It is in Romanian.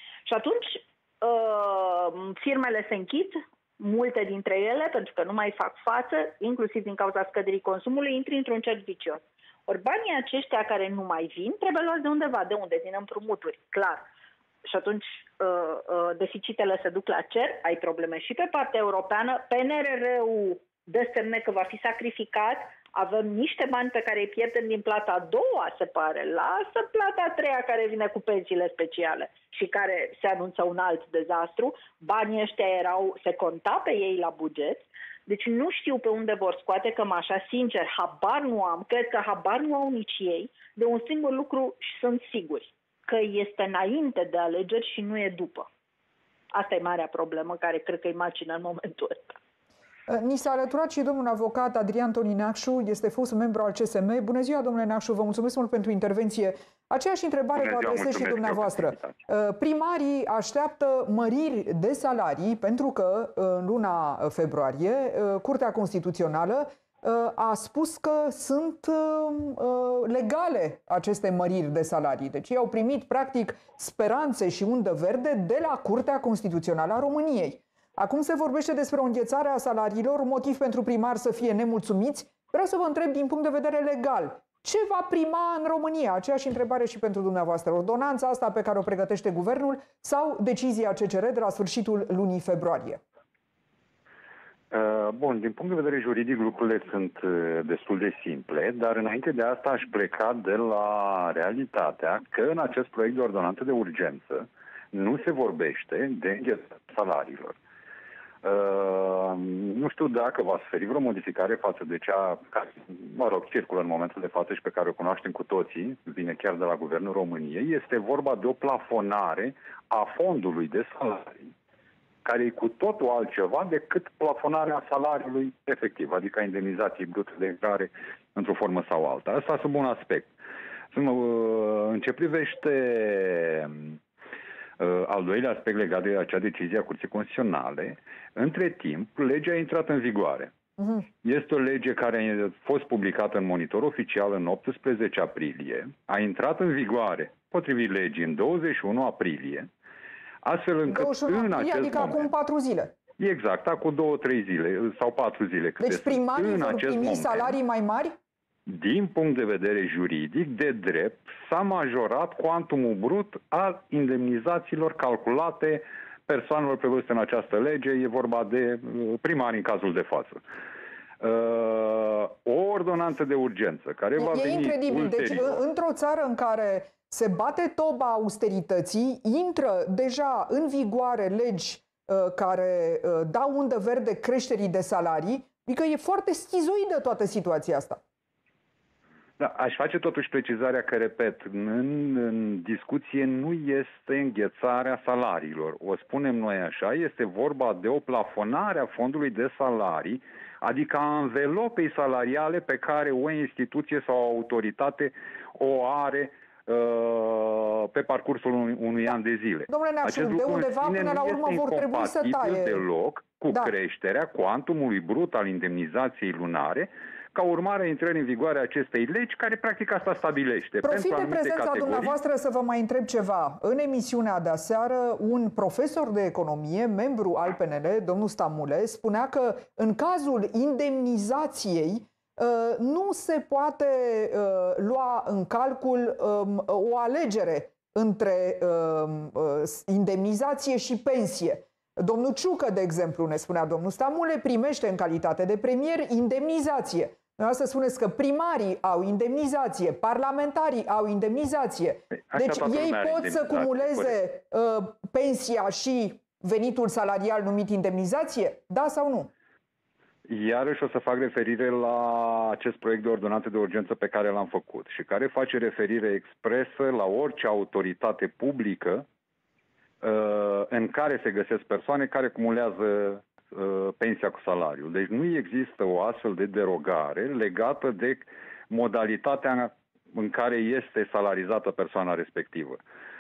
Și atunci firmele se închid, multe dintre ele, pentru că nu mai fac față, inclusiv din cauza scăderii consumului, intri într-un cerc vicios. Ori banii aceștia care nu mai vin trebuie luați de undeva. De unde? Din împrumuturi, clar. Și atunci uh, uh, deficitele se duc la cer, ai probleme și pe partea europeană. PNRR-ul dă semne că va fi sacrificat, avem niște bani pe care îi pierdem din plata a doua, se pare. Lasă plata a treia care vine cu pensiile speciale și care se anunță un alt dezastru. Banii ăștia erau, se conta pe ei la buget deci nu știu pe unde vor scoate cămașa, sincer, habar nu am, cred că habar nu au nici ei, de un singur lucru și sunt siguri, că este înainte de alegeri și nu e după. Asta e marea problemă care cred că îi macină în momentul ăsta. Ni s-a alăturat și domnul avocat Adrian Toninacșu, este fost membru al CSM. Bună ziua, domnule Nacșu, vă mulțumesc mult pentru intervenție. Aceeași întrebare vă adresez și dumneavoastră. Uh, primarii așteaptă măriri de salarii pentru că uh, în luna februarie uh, Curtea Constituțională a spus că sunt legale aceste măriri de salarii. Deci ei au primit practic speranțe și undă verde de la Curtea Constituțională a României. Acum se vorbește despre o înghețare a salariilor, motiv pentru primar să fie nemulțumiți. Vreau să vă întreb din punct de vedere legal. Ce va prima în România? Aceeași întrebare și pentru dumneavoastră. Ordonanța asta pe care o pregătește guvernul sau decizia CCR de la sfârșitul lunii februarie? Uh, bun, din punct de vedere juridic lucrurile sunt uh, destul de simple, dar înainte de asta aș pleca de la realitatea că în acest proiect de ordonanță de urgență nu se vorbește de înghețarea salariilor. Uh, nu știu dacă va suferi vreo modificare față de cea care, mă rog, circulă în momentul de față și pe care o cunoaștem cu toții, vine chiar de la Guvernul României, este vorba de o plafonare a fondului de salarii, care e cu totul altceva decât plafonarea salariului efectiv, adică a indemnizației brute de care într-o formă sau alta. Asta sub un aspect. Uh, în ce privește Uh, al doilea aspect legat de acea decizie a Curții Constituționale, între timp, legea a intrat în vigoare. Uh-huh. Este o lege care a fost publicată în monitor oficial în 18 aprilie, a intrat în vigoare, potrivit legii, în 21 aprilie, astfel încât 21 în acest adică moment, acum patru zile. Exact, acum două, trei zile sau patru zile. Deci primarii în vor acest primi moment, salarii mai mari? Din punct de vedere juridic, de drept, s-a majorat cuantumul brut al indemnizațiilor calculate persoanelor prevăzute în această lege. E vorba de uh, primari în cazul de față. Uh, o ordonanță de urgență care va e veni incredibil. Deci, ulterior. Deci, într-o țară în care se bate toba austerității, intră deja în vigoare legi uh, care uh, dau undă verde creșterii de salarii, adică e foarte schizoidă toată situația asta. Da, aș face totuși precizarea că, repet, în, în discuție nu este înghețarea salariilor. O spunem noi așa, este vorba de o plafonare a fondului de salarii, adică a învelopei salariale pe care o instituție sau o autoritate o are uh, pe parcursul unui, unui an de zile. Domnule Neașu, de undeva până la urmă vor trebui să taie. deloc cu Da. creșterea cuantumului brut al indemnizației lunare ca urmare a intrării în vigoare a acestei legi, care practic asta stabilește. Profit pentru de anumite prezența categorii. dumneavoastră să vă mai întreb ceva. În emisiunea de aseară, un profesor de economie, membru al PNL, domnul Stamule, spunea că în cazul indemnizației uh, nu se poate uh, lua în calcul um, o alegere între um, uh, indemnizație și pensie. Domnul Ciucă, de exemplu, ne spunea domnul Stamule, primește în calitate de premier indemnizație. Să spuneți că primarii au indemnizație, parlamentarii au indemnizație. Păi, așa deci ei pot să cumuleze uh, pensia și venitul salarial numit indemnizație? Da sau nu? Iarăși o să fac referire la acest proiect de ordonanță de urgență pe care l-am făcut și care face referire expresă la orice autoritate publică uh, în care se găsesc persoane care cumulează uh, pensia cu salariu. Deci nu există o astfel de derogare legată de modalitatea în care este salarizată persoana respectivă.